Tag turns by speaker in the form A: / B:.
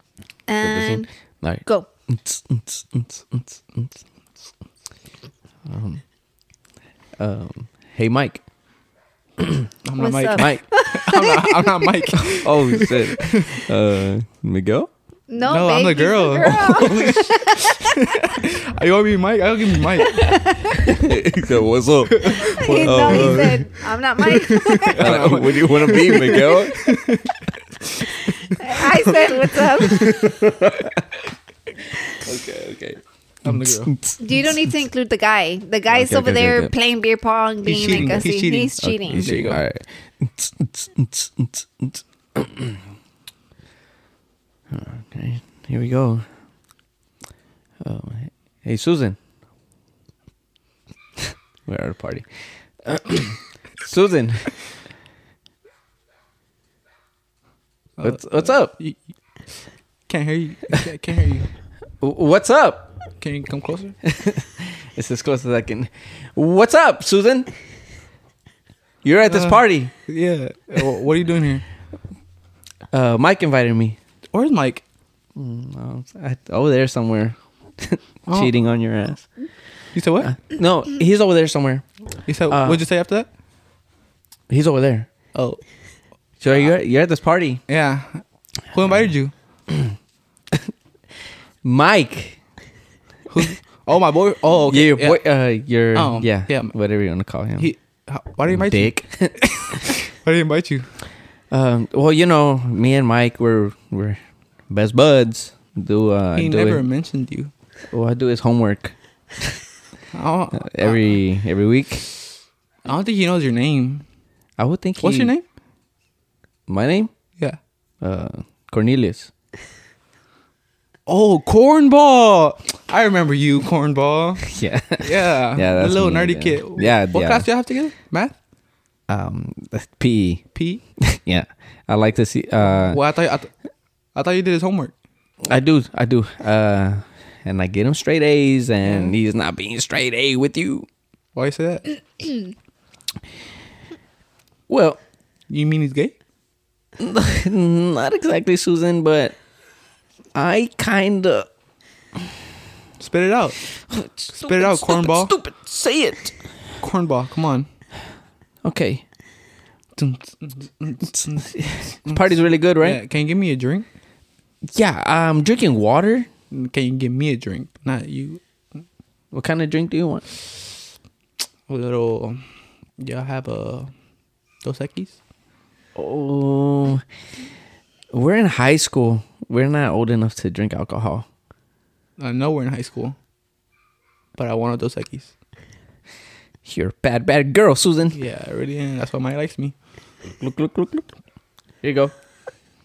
A: And
B: All right.
A: go.
B: Um, um, hey, Mike.
C: I'm
A: What's
C: not Mike.
A: up?
B: Mike.
C: I'm not, I'm not Mike.
B: Oh shit. Uh, Miguel.
A: No,
C: No, I'm
A: babe, he's
C: the girl. you want me Mike? I'll give you Mike.
B: He said, "What's up?
A: He- no,
B: Oh.
A: he said, I'm not Mike.
B: Uh, what do you want to be, Miguel?"
A: I said, what's up?
B: okay, okay.
C: I'm the girl.
A: You don't need to include the guy. The guy's
B: Okay,
A: over
B: okay,
A: there
B: okay.
A: playing beer pong, being
C: cheating.
A: like a
C: He's
A: he's
C: cheating.
A: He's
C: Okay,
A: cheating.
C: There you go.
B: You see, all right. okay, here we go. Oh, hey, Susan. We're at a party. Susan. What's,
C: Oh,
B: what's up?
C: You- you- Uh, Can't hear you. Can't, can't hear you.
B: What's up?
C: Can you come closer?
B: It's as close as I can. What's up, Susan? You're at this
C: Uh.
B: party.
C: Yeah. Wh- What are you doing here?
B: Uh, Mike invited me.
C: Where's Mike?
B: No, I, over there somewhere,
C: Oh.
B: cheating on your ass.
C: You said what?
B: No, he's over there somewhere.
C: You said
B: Uh,
C: what'd you say after that?
B: He's over there.
C: Oh,
B: So you're you're at this party,
C: yeah. Who invited you?
B: Mike.
C: Who's? Oh, my boy. Oh, okay.
B: Yeah, your boy. Uh, your
C: Oh,
B: yeah,
C: yeah.
B: whatever you want to call him.
C: He. how- Why did he invite
B: Dick.
C: you? Why did he invite you?
B: um, well, you know, me and Mike were we're best buds. Do uh,
C: he
B: do
C: never
B: it-
C: mentioned you.
B: well, I do his homework
C: I
B: uh,
C: don't,
B: every
C: Ah.
B: every week.
C: I don't think he knows your name.
B: I would think.
C: What's
B: he-
C: your name?
B: My name,
C: Yeah.
B: uh, Cornelius.
C: Oh, cornball. I remember you, cornball.
B: Yeah.
C: Yeah.
B: Yeah,
C: the
B: that's
C: little
B: me,
C: nerdy
B: yeah.
C: kid.
B: Yeah,
C: What
B: yeah.
C: class do you have together? Math?
B: um, P. E.
C: P?
B: yeah, I like to see. Uh,
C: well, I thought I, th- I thought you did his homework.
B: I do, I do. Uh, and I get him straight A's, and he's not being straight A with you.
C: Why you say that?
B: Well,
C: You mean he's gay?
B: not exactly, Susan, but I kind of
C: Spit it out. Spit it out, cornball.
B: Stupid, say it.
C: Cornball, come on.
B: Okay, party's really good,
C: Right?
B: right?
C: can you give me a drink?
B: Yeah, I'm drinking water.
C: Can you give me a drink? Not you.
B: What kind of drink do you want?
C: A little. Y'all have a Dos Equis?
B: Oh, we're in high school. We're not old enough to drink alcohol.
C: I know we're in high school, but I wanted Dos Equis.
B: You're a bad, bad girl, Susan. Here
C: Yeah, I really am. That's why Mike likes me.
B: Look, look, look, look. you go.